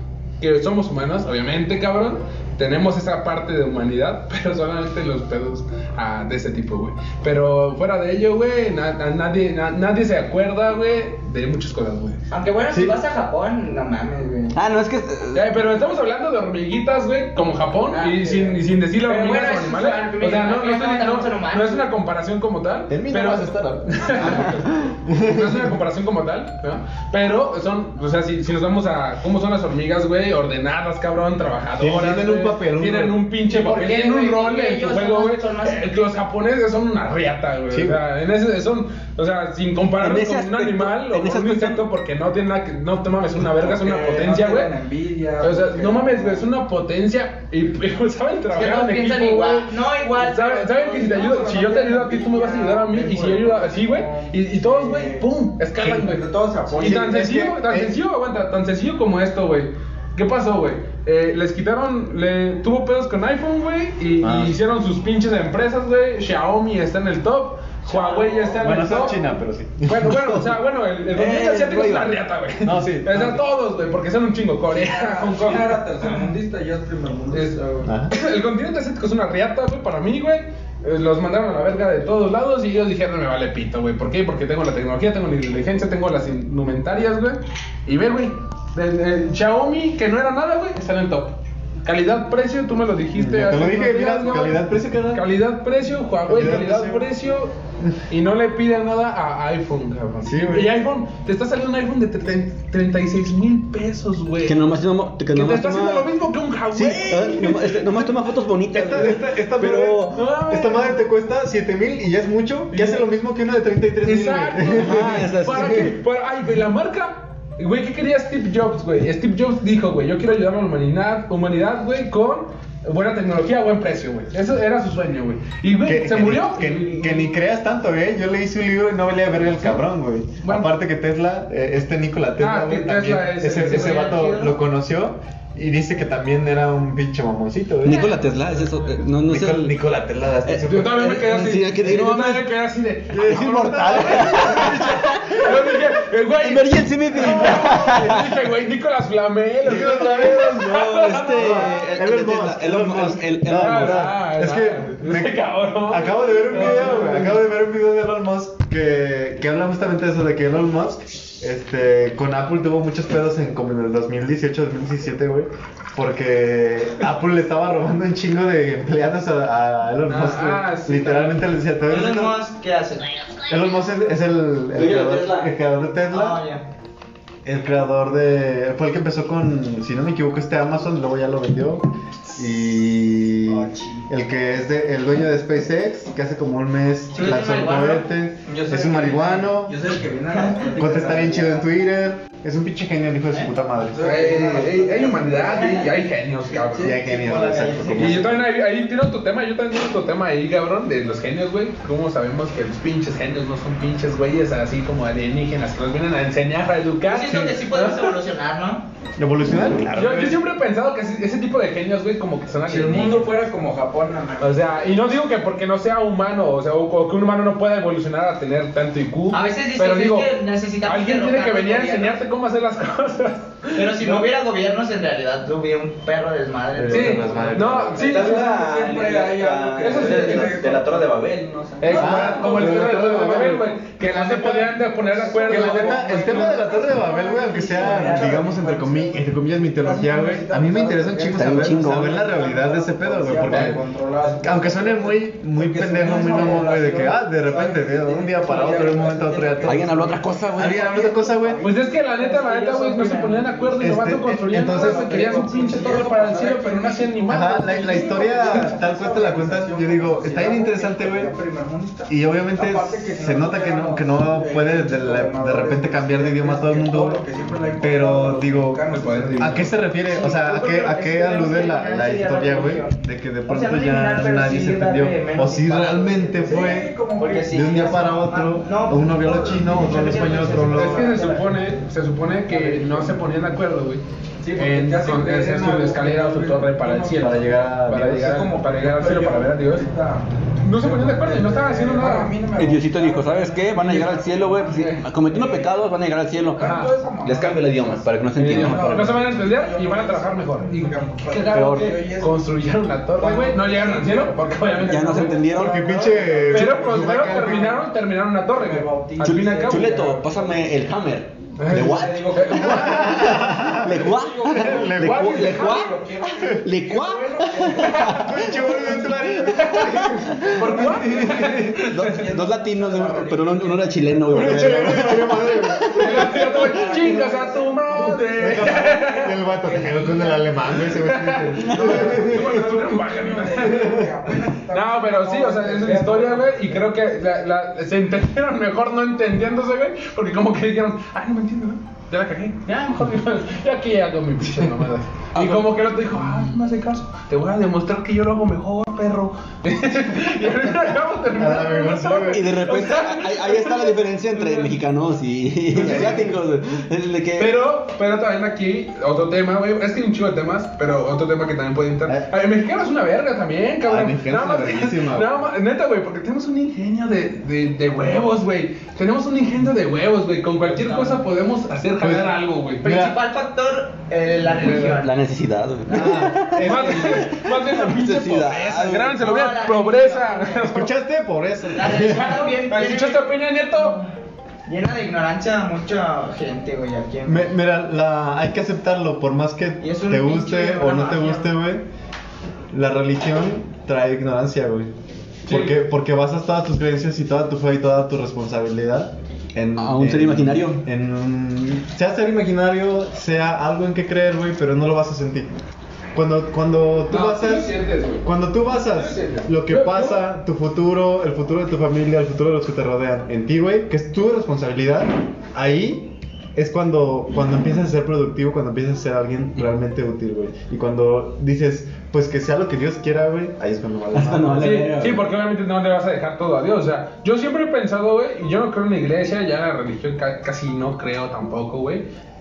que somos humanos, obviamente, cabrón. Tenemos esa parte de humanidad, pero solamente los pedos ah, de ese tipo, güey. Pero fuera de ello, güey, na- na- nadie, na- nadie se acuerda, güey, de muchas cosas, güey. Aunque bueno, Sí. si vas a Japón, no mames, güey. Ah, no, es que. Eh, pero estamos hablando de hormiguitas, güey, como Japón, Ah, y, sí. sin, y sin decir hormigas bueno, o es animales. O sea, no, no, estoy- no, no- es una comparación como tal. En mí no pero, vas a estar. no es una comparación como tal, ¿no? Pero son, o sea, si, si nos vamos a cómo son las hormigas, güey, ordenadas, cabrón, trabajadoras. Tienen Tienen un pinche ¿Por papel, tienen un rol en tu ellos juego, güey. Eh, Los japoneses son una riata, güey. Sí, o sea, en ese son, o sea, sin compararlos con un animal o con un aspecto- insecto, porque no tiene nada que, no te mames, una verga, es una potencia, no güey. O sea, no mames, es una potencia y, y saben trabajar en equipo, güey. No, igual. ¿Saben, que si, te ayudo, si yo te ayudo a ti, tú me vas a ayudar a mí? Y si yo ayudo así, güey, y, todos, güey, pum, escalan, güey. Todos se apoyan. Y tan sencillo, tan sencillo, aguanta, tan sencillo como esto, güey. ¿Qué pasó, güey? Eh, les quitaron, le tuvo pedos con iPhone, güey, y, Ah. y hicieron sus pinches empresas, güey. Xiaomi está en el top, Huawei ya está en Bueno, el top. es China, pero sí. Bueno, bueno, o sea, bueno, el, el continente Eh, asiático es una rival. riata, güey. No, sí. O sea, todos, güey, porque son un chingo. Corea, Hong Kong. China era tercermundista y ya es primermundista, güey. El continente asiático es una riata, güey, para mí, güey. Eh, Los mandaron a la verga de todos lados y ellos dijeron, me vale pito, güey. ¿Por qué? Porque tengo la tecnología, tengo la inteligencia, tengo las indumentarias, güey. Y ver, güey, el, el Xiaomi, que no era nada, güey, está en el top. Calidad-precio, tú me lo dijiste. Te lo dije, unos mira, días, güey. calidad-precio, carnal. Calidad-precio, Huawei, Calidad-precio. calidad-precio. Y no le piden nada a iPhone, cabrón. Sí, güey. Y iPhone, te está saliendo un iPhone de 36 mil pesos, güey. Que nomás, toma- que Que te nomás está haciendo toma- lo mismo que un Huawei. Sí, ah, nomás, este, nomás toma fotos bonitas. Esta, güey. esta, esta, pero. madre, esta madre te cuesta 7 mil y ya es mucho. Y hace lo mismo que una de 33 mil. Exacto. Ah, esa sí. ¿Para qué? Para, ay, güey, la marca. Güey, ¿qué quería Steve Jobs, güey? Steve Jobs dijo, güey, yo quiero ayudar a la humanidad, humanidad, güey, con buena tecnología a buen precio, güey. Eso era su sueño, güey. Y, güey, se que murió. Ni, que, que ni creas tanto, ¿eh? Yo le hice un libro y no valía verga el cabrón, güey. Bueno. Aparte que Tesla, eh, este Nikola Tesla, Ah, güey, Tesla también, es- ese, es- ese es- vato lo conoció y dice que también era un pinche mamoncito, güey. Nikola Tesla, es eso. eh, No, no es Nicola. Nikola Tesla, Eh, súper- Yo también me quedé así. Sí, que- yo no también mames. me quedé así de. Es inmortal. Yo dije, eh, güey. Emergency meeting. Yo dije, güey, Nicolás Flamel. No, este. el- el de Elon Musk, Elon el- el- No, no, es que ese cabrón. acabo de ver un video, güey, acabo de ver un video de Elon Musk que, que habla justamente de eso, de que Elon Musk este, con Apple tuvo muchos pedos en como en el 2018, 2017, güey, porque Apple le estaba robando un chingo de empleados a, a Elon Ah, Musk, ah, sí, literalmente le decía, "Te ves Elon esto?" Musk, ¿qué hace? Elon Musk es, es el, el, creador, Tesla. el creador de Tesla. Ah, ya. El creador de. Fue el que empezó con, si no me equivoco, este Amazon, luego ya lo vendió. Y. Ah. El que es de, el dueño de SpaceX, que hace como un mes lanzó un marihuano. cohete. Es un que marihuano. viene- Yo soy el que viene a pláticas Contesta bien chido en Twitter. Es un pinche genio, el hijo de su puta madre. Hay, hay humanidad y hay genios, cabrón. Sí, hay genios, exacto, Y yo también ahí, ahí tiro tu tema, yo también tiro tu tema ahí, cabrón, de los genios, güey. ¿Cómo sabemos que los pinches genios no son pinches güeyes así como alienígenas que nos vienen a enseñar, a educar? Que sí podemos evolucionar, ¿no? ¿Evolucionar? Claro. Yo, yo siempre he pensado que ese, ese tipo de genios, güey, como que son Si el alienígenas. mundo fuera como Japón. O sea, y no digo que porque no sea humano, o sea, o, o que un humano no pueda evolucionar a tener tanto IQ. A veces dices, pero es digo, que necesitamos alguien tiene que derrocar venir a gobiernos. enseñarte cómo hacer las cosas. Pero si no hubiera gobiernos, en realidad hubiera un perro desmadre. Sí, las madres. no, sí, Tal sí, vez sí. siempre hay algo que- Eso sí, de, la- de la Torre de Babel, no sé. Como- Ah, como el de tema la de Torre de Babel, Babel. güey, que no se podían de poner de acuerdo. Que la neta, el tema de la Torre de Babel, güey, aunque sea, digamos, entre comillas, entre comillas, mitología, güey, a mí me interesa un chingo saber, saber la realidad de ese pedo, güey, porque aunque suene muy, muy pendejo, muy mamón, güey, de que, ah, de repente, de un día para otro, de un momento a otro, ya todo. Alguien habló otra cosa, güey. Alguien habló otra cosa, güey. Pues es que la neta, la neta, güey, no se ponían de acuerdo y nomás Este, lo construían. entonces, Entonces, querían su pinche torre para el cielo, pero no hacían ni más. Ajá, la, la historia tal cual te la cuentas, yo digo, está bien interesante, güey. Y obviamente se nota que no, que no puede de, la- de repente cambiar de idioma a todo el mundo, pero digo, ¿a qué se refiere? O sea, ¿a qué, a qué alude la, la historia, güey? De que de pronto ya nadie se entendió. O si realmente fue de un día para otro, uno vio lo chino, otro lo español, otro Es lo... que se supone, se supone que no se ponían de acuerdo, güey. Sí, porque en con- hacer su escalera o su torre para el cielo. Para llegar a para Dios. llegar, como para llegar al cielo, para ver a Dios. no se ponían de acuerdo y no estaban haciendo nada. El Diosito dijo, ¿sabes qué? Van a llegar al cielo, güey. Sí, cometiendo pecados, van a llegar al cielo. Ajá. Les cambio el idioma para que no se entiendan. No se van a entender y van a trabajar mejor. Y qué raro Peor. construyeron la torre, güey. No llegaron al cielo porque obviamente Ya no se entendieron. Porque pinche. Pero pues pero terminaron, terminaron la torre, güey. Chuleto, pásame el hammer. ¿Le what? Eh, ¿Le what? Le ¿Le what? cu- ¿Le what? ¿Le what? Pinche voluntario. ¿Por qué? Dos, latinos, pero uno, uno era chileno, güey. Madre, güey. Chingas a tu madre. El vato te quedó con el alemán, güey. No, pero sí, o sea, es una historia, güey, y creo que la, la- se entendieron mejor no entendiéndose, güey, porque como que dijeron, ay, no me entiendo, güey, ya la cagué, ya, mejor, ya aquí hago mi pinche mamada. Y como que el otro dijo, ah, no me hace caso, te voy a demostrar que yo lo hago mejor, perro. y al fin y al cabo terminaron A la mejor sí, güey. Y de repente, ahí, ahí está la diferencia entre mexicanos y, y asiáticos. de que. Pero, pero también aquí, otro tema, güey. Es que hay un chivo de temas, pero otro tema que también puede entrar. Ay, el mexicano es una verga también, cabrón. Ah, el Nada más- güey. nada más- neta, güey, porque tenemos un ingenio de, de, de huevos, güey. Tenemos un ingenio de huevos, güey. Con cualquier cosa podemos hacer Pues, jalar algo, güey. Principal factor, eh, la religión. La necesidad, güey. Ah, es- Más de la pinche Necesidad, pobreza. Grábenselo bien, pobreza. ¿Escuchaste? La religión también ¿Escuchaste a Peña Nieto? llena de ignorancia a mucha gente, güey, aquí en Me- mira, la, hay que aceptarlo, por más que te guste o no te guste, güey. La religión trae ignorancia, güey. Sí. Porque, porque basas todas tus creencias y toda tu fe y toda tu responsabilidad en. A un en- ser imaginario. En un. Sea ser imaginario, sea algo en que creer, güey, pero no lo vas a sentir. Cuando, cuando tú No, sí sientes, güey. Cuando tú Sí basas lo sientes. lo que pasa, tu futuro, el futuro de tu familia, el futuro de los que te rodean, en ti, güey, que es tu responsabilidad, ahí es cuando, cuando empiezas a ser productivo, cuando empiezas a ser alguien realmente útil, güey. Y cuando dices, pues que sea lo que Dios quiera, güey, ahí es cuando vale. Madre. vale. Sí, sí, porque obviamente no le vas a dejar todo a Dios. O sea, yo siempre he pensado, güey, y yo no creo en la iglesia, ya en la religión ca- casi no creo tampoco, güey.